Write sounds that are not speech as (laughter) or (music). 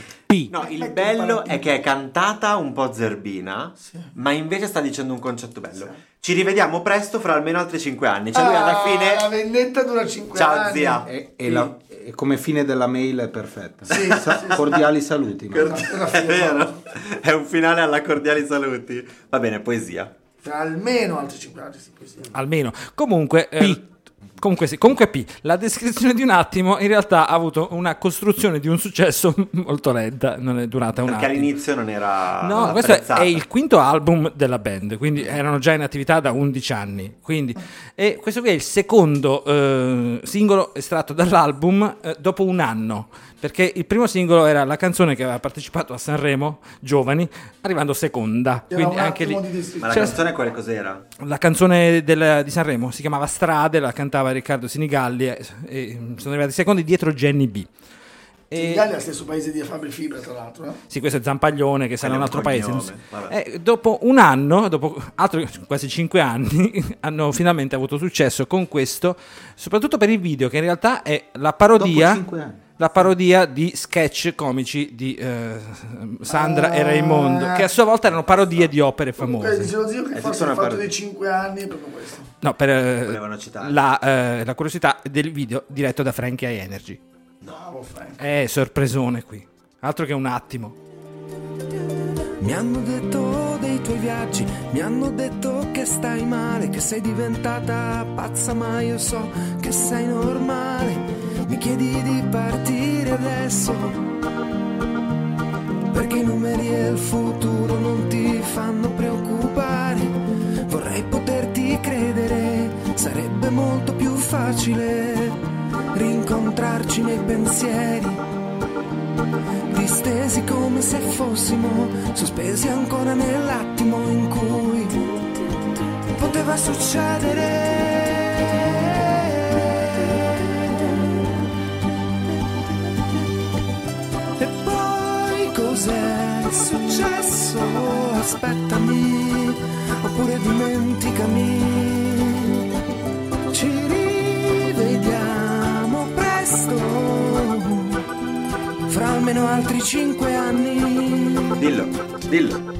No, il bello è che è cantata un po' zerbina, ma invece sta dicendo un concetto bello. Ci rivediamo presto fra almeno altri 5 anni. Cioè, lui alla Ah, La fine. vendetta dura 5 Ciao, anni. zia. E, e la- e come fine della mail è perfetta. Sì, Sa- sì, sì. cordiali saluti. ma- è (laughs) la È firma. vero, è un finale alla cordiali saluti. Va bene, poesia. Fra almeno altri 5 anni, sì, così. Almeno. Comunque... eh, Comunque sì, comunque P, la descrizione di un attimo in realtà ha avuto una costruzione di un successo (laughs) molto lenta, non è durata un Perché attimo. all'inizio non era. No, questo è, apprezzata. è il quinto album della band, quindi erano già in attività da 11 anni. quindi- e questo qui è il secondo eh, singolo estratto dall'album eh, dopo un anno, perché il primo singolo era la canzone che aveva partecipato a Sanremo, Giovani, arrivando seconda. Era Quindi un anche lì attimo di descrizione. Ma la Cioè- canzone quale cos'era? la canzone del- di Sanremo si chiamava mm, Strade, la cantava Riccardo Sinigalli e, e sono arrivati secondi dietro Jenny B. E- Ghana è lo stesso paese di Fabri Fibra, tra l'altro. eh. no? Sì, questo è Zampaglione che sarà un Quello è altro un paese. non so. cognome, vabbè. Eh, dopo un anno, dopo altri quasi cinque anni, (laughs) hanno finalmente avuto successo con questo, soprattutto per il video che in realtà è la Dopo parodia, cinque anni. la parodia di sketch comici di eh, Sandra e Raimondo, che a sua volta erano parodie di opere Comunque, famose. dice lo zio che È tutta forse ha una fatto parodia. dei 5 anni proprio questo. No, per eh, Volevano citare. la, eh, la curiosità del video diretto da Frankie High Energy. Bravo, Frank. Eh, sorpresone qui. Altro che un attimo. Mi hanno detto dei tuoi viaggi, mi hanno detto che stai male, che sei diventata pazza, ma io so che sei normale. Mi chiedi di partire adesso, perché i numeri e il futuro non ti fanno preoccupare. Vorrei poterti credere, sarebbe molto più facile rincontrarci nei pensieri distesi come se fossimo sospesi ancora nell'attimo in cui poteva succedere. E poi cos'è successo? Aspettami, oppure dimenticami. Ci rivediamo presto fra almeno altri cinque anni. Dillo, dillo.